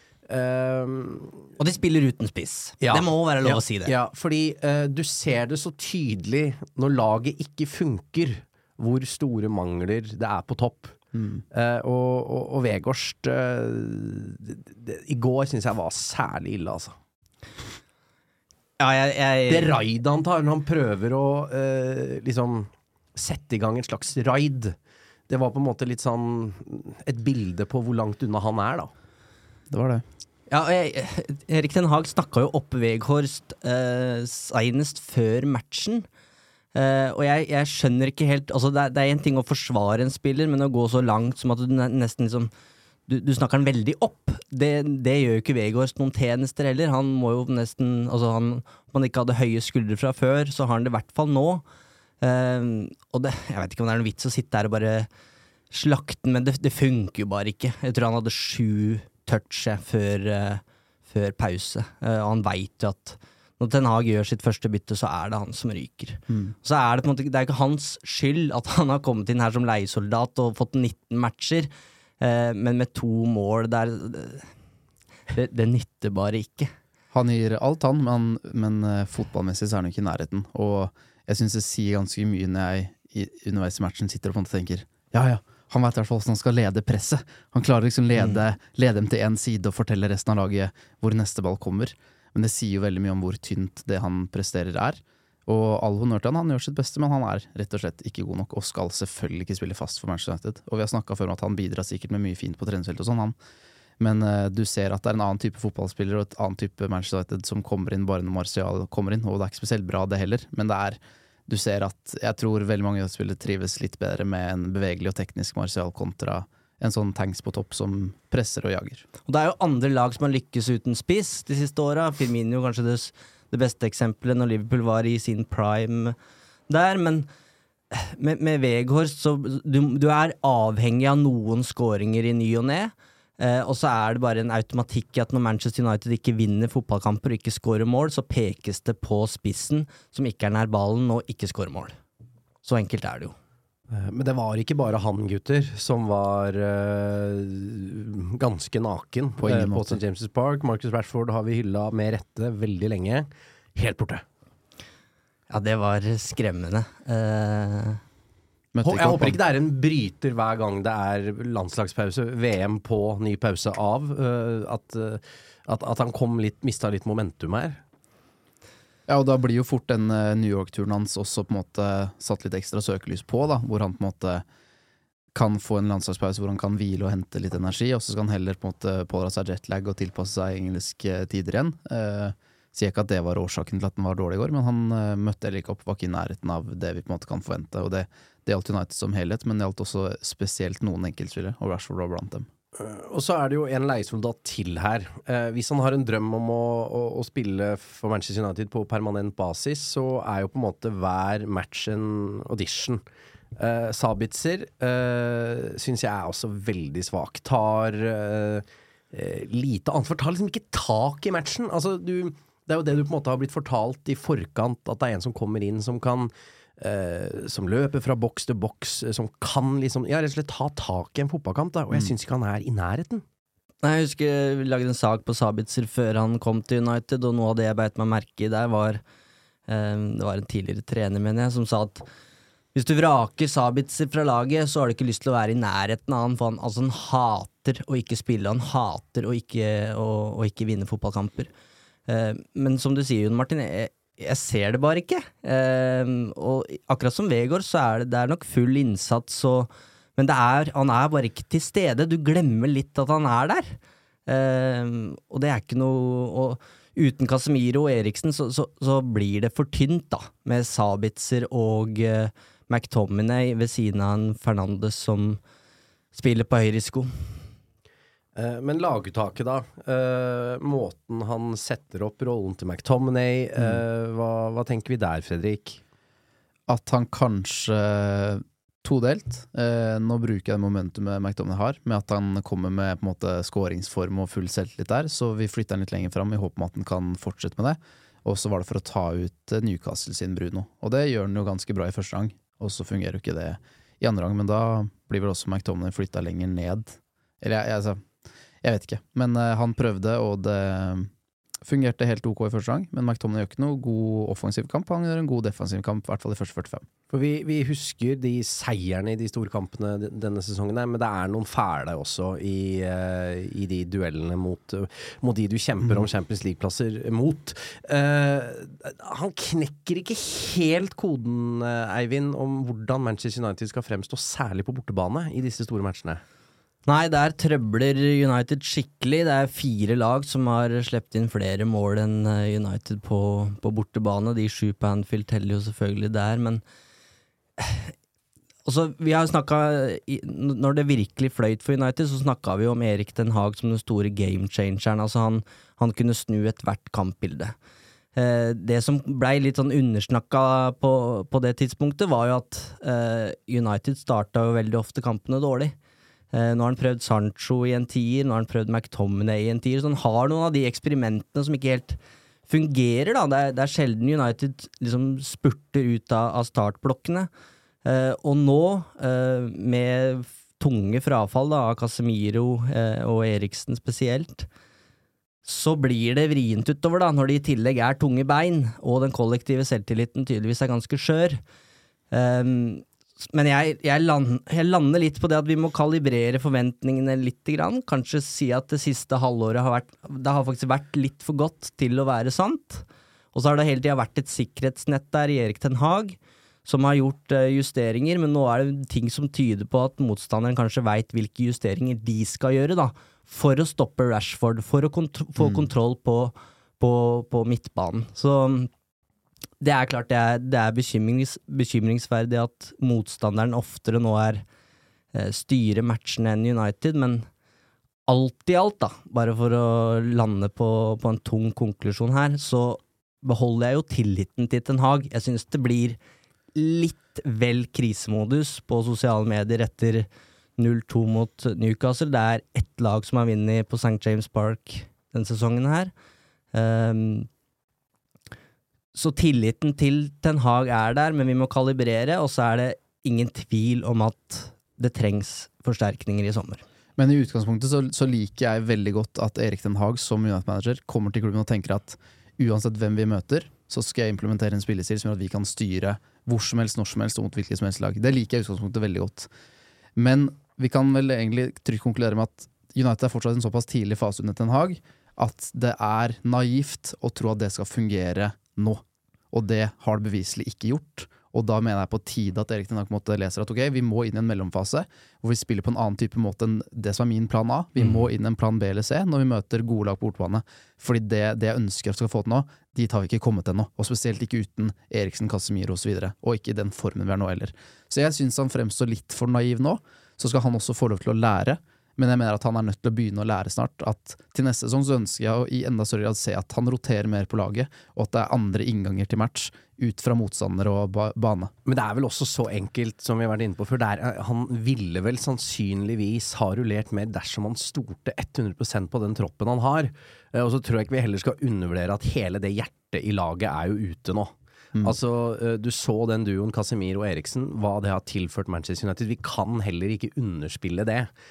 eh, Og de spiller uten spiss. Ja. Det må være lov ja, å si det. Ja, fordi eh, du ser det så tydelig når laget ikke funker, hvor store mangler det er på topp. Eh, og, og, og Vegårst eh, det, det, I går syns jeg var særlig ille, altså. Ja, jeg, jeg, Det raidet han tar når han prøver å eh, liksom sette i gang et slags raid, det var på en måte litt sånn et bilde på hvor langt unna han er, da. Det var det. Ja, jeg, Erik Den Haag snakka jo opp Veghorst eh, seinest før matchen. Eh, og jeg, jeg skjønner ikke helt Altså det, er- det er én ting å forsvare en spiller, men å gå så langt som at du nesten liksom Du, du snakker han veldig opp. Det, det gjør jo ikke Veghorst noen tjenester heller. Han må jo nesten Altså han, Om han ikke hadde høye skuldre fra før, så har han det i hvert fall nå. Uh, og det, jeg vet ikke om det er noen vits å sitte her og bare slakte den, men det, det funker jo bare ikke. Jeg tror han hadde sju touch før, uh, før pause. uh, og han veit jo at når Ten Hag gjør sitt første bytte, så er det han som ryker. Så er det på en måte Det er ikke hans skyld at han har kommet inn her som leiesoldat og fått 19 matcher, men med to mål der det, det nytter bare ikke. Han gir alt, han, men, men eh, fotballmessig så er han jo ikke i nærheten. Og jeg syns det sier ganske mye når jeg i, underveis i matchen sitter og tenker ja ja, han veit i hvert fall hvordan han skal lede presset. Han klarer liksom lede, lede dem til én side og fortelle resten av laget hvor neste ball kommer. Men det sier jo veldig mye om hvor tynt det han presterer er. Og all honnør til han, han gjør sitt beste, men han er rett og slett ikke god nok, og skal selvfølgelig ikke spille fast for Manchester United. Og vi har snakka før om at han bidrar sikkert med mye fint på treningsfeltet og sånn, han. Men uh, du ser at det er en annen type fotballspiller og et annet type Manchester United som kommer inn bare når Martial kommer inn, og det er ikke spesielt bra det heller, men det er du ser at jeg tror veldig mange spillere trives litt bedre med en bevegelig og teknisk Martial kontra en sånn tanks på topp som presser og jager. Og det er jo andre lag som har lykkes uten spiss de siste åra. Firmino kanskje det, det beste eksempelet når Liverpool var i sin prime der. Men med, med Veghorst så du, du er avhengig av noen skåringer i ny og ne. Eh, og så er det bare en automatikk i at når Manchester United ikke vinner fotballkamper og ikke scorer mål, så pekes det på spissen som ikke er nær ballen og ikke scorer mål. Så enkelt er det jo. Eh, Men det var ikke bare han, gutter, som var uh, ganske naken På eh, på. St. James' Park. Marcus Rashford har vi hylla med rette veldig lenge. Helt borte. Ja, det var skremmende. Uh, Jeg håper ikke det er en bryter hver gang det er landslagspause, VM på, ny pause av. At, at, at han kom litt, mista litt momentum her. Ja, og da blir jo fort den eh, New York-turen hans også på en måte satt litt ekstra søkelys på, da, hvor han på en måte kan få en landslagspause hvor han kan hvile og hente litt energi, og så skal han heller på en måte pådra seg jetlag og tilpasse seg engelske tider igjen. Eh, sier ikke at det var årsaken til at den var dårlig i går, men han eh, møtte heller ikke opp, var ikke i nærheten av det vi på en måte kan forvente. Og det, det gjaldt United som helhet, men det gjaldt også spesielt noen enkeltspillere, og Rashford var blant dem. Og så er det jo en leiesoldat til her. Eh, hvis han har en drøm om å, å, å spille for Manchester United på permanent basis, så er jo på en måte hver match en audition. Eh, Sabitzer eh, syns jeg er også veldig svak. Tar, eh, eh, lite ansvar. Tar liksom ikke tak i matchen. Altså, du, det er jo det du på en måte har blitt fortalt i forkant, at det er en som kommer inn som kan eh, Som løper fra boks til boks, eh, som kan liksom Ja, rett og slett ta tak i en fotballkamp, da. Og jeg syns ikke han er i nærheten. Nei, Jeg husker vi lagde en sak på Sabitzer før han kom til United, og noe av det jeg beit meg merke i der, var eh, Det var en tidligere trener, mener jeg, som sa at hvis du vraker Sabitzer fra laget, så har du ikke lyst til å være i nærheten av han, for han, altså, han hater å ikke spille, han hater å ikke, å, å ikke vinne fotballkamper. Eh, men som du sier, Jon Martin, jeg, jeg ser det bare ikke. Eh, og akkurat som Vegård, så er det, det er nok full innsats, og, men er, han er bare ikke til stede. Du glemmer litt at han er der. Eh, og det er ikke noe og Uten Casemiro og Eriksen så, så, så blir det for tynt, da, med Sabitzer og eh, McTominay ved siden av en Fernandes som spiller på høy risiko. Eh, men laguttaket, da. Eh, måten han setter opp rollen til McTominay, mm. hva, hva tenker vi der, Fredrik? At han kanskje todelt. Eh, nå bruker jeg det momentumet McTominay har, med at han kommer med på en måte skåringsform og full selvtillit der, så vi flytter han litt lenger fram i håp om at han kan fortsette med det. Og så var det for å ta ut eh, Newcastle sin Bruno, og det gjør han jo ganske bra i første gang. Og så fungerer jo ikke det i andre gang, men da blir vel også McTominay flytta lenger ned. Eller jeg, jeg, altså, jeg vet ikke, men eh, han prøvde, og det fungerte helt ok i første gang. Men McTominay gjør ikke noe god offensiv kamp, han gjør en god defensiv kamp, i hvert fall i første 45. For vi, vi husker de seierne i de store kampene denne sesongen, her, men det er noen fæle også i, eh, i de duellene mot, mot de du kjemper om Champions League-plasser mot. Uh, han knekker ikke helt koden, eh, Eivind, om hvordan Manchester United skal fremstå, særlig på bortebane, i disse store matchene. Nei, der trøbler United skikkelig. Det er fire lag som har sluppet inn flere mål enn eh, United på, på bortebane. De sju på Anfield teller jo selvfølgelig der, men også, vi har snakket, Når det virkelig fløyt for United, så snakka vi om Erik Den Haag som den store game changeren. Altså han, han kunne snu ethvert kampbilde. Eh, det som blei litt sånn undersnakka på, på det tidspunktet, var jo at eh, United starta veldig ofte kampene dårlig. Eh, nå har han prøvd Sancho i en tier, nå har han prøvd McTominay i en tier, så han har noen av de eksperimentene som ikke helt fungerer. da. Det er, det er sjelden United liksom spurter ut av, av startblokkene. Eh, og nå, eh, med tunge frafall da, av Casemiro eh, og Eriksen spesielt, så blir det vrient utover, da, når det i tillegg er tunge bein, og den kollektive selvtilliten tydeligvis er ganske skjør. Um, men jeg, jeg, land, jeg lander litt på det at vi må kalibrere forventningene litt. Grann. Kanskje si at det siste halvåret har vært Det har faktisk vært litt for godt til å være sant. Og så har det hele tida vært et sikkerhetsnett der i Erik Ten Hag, som har gjort eh, justeringer, men nå er det ting som tyder på at motstanderen kanskje veit hvilke justeringer de skal gjøre, da. For å stoppe Rashford, for å kont få kontroll på, på, på midtbanen. Så det er klart det er, det er bekymrings, bekymringsverdig at motstanderen oftere nå er eh, styrer matchene enn United, men alt i alt, da, bare for å lande på, på en tung konklusjon her, så beholder jeg jo tilliten til Ten Hag. Jeg synes det blir litt vel krisemodus på sosiale medier etter 0-2 mot Newcastle. Det er ett lag som har vunnet på St. James Park denne sesongen her. Um, så tilliten til Ten Hag er der, men vi må kalibrere, og så er det ingen tvil om at det trengs forsterkninger i sommer. Men i utgangspunktet så, så liker jeg veldig godt at Erik Den Haag som United-manager kommer til klubben og tenker at uansett hvem vi møter, så skal jeg implementere en spillestil som gjør at vi kan styre hvor som helst, når som helst og mot hvilket som helst lag. Det liker jeg i utgangspunktet veldig godt. Men vi kan vel egentlig trygt konkludere med at United er fortsatt en såpass tidlig fase under Ten Hag at det er naivt å tro at det skal fungere nå. Og det har det beviselig ikke gjort. Og da mener jeg på tide at Erik Tenak leser at ok, vi må inn i en mellomfase hvor vi spiller på en annen type måte enn det som er min plan A. Vi må inn i en plan B eller C når vi møter gode lag på bortebane. Fordi det, det jeg ønsker at vi skal få til nå, dit har vi ikke kommet ennå. Og spesielt ikke uten Eriksen, Casemiro osv. Og, så videre, og ikke i den formen vi er nå heller. Så jeg syns han fremstår litt for naiv nå. Så skal han også få lov til å lære. Men jeg mener at han er nødt til å begynne å lære snart. At Til neste sesong så ønsker jeg å i enda større grad se at han roterer mer på laget, og at det er andre innganger til match ut fra motstander og ba bane. Men det er vel også så enkelt, som vi har vært inne på før. Det er, eh, han ville vel sannsynligvis ha rullert mer dersom han stolte 100% på den troppen han har. Eh, Og så tror jeg ikke vi heller skal undervurdere at hele det hjertet i laget er jo ute nå. Altså, eh, Du så den duoen Casemiro og Eriksen, hva det har tilført Manchester United. Vi kan heller ikke underspille det.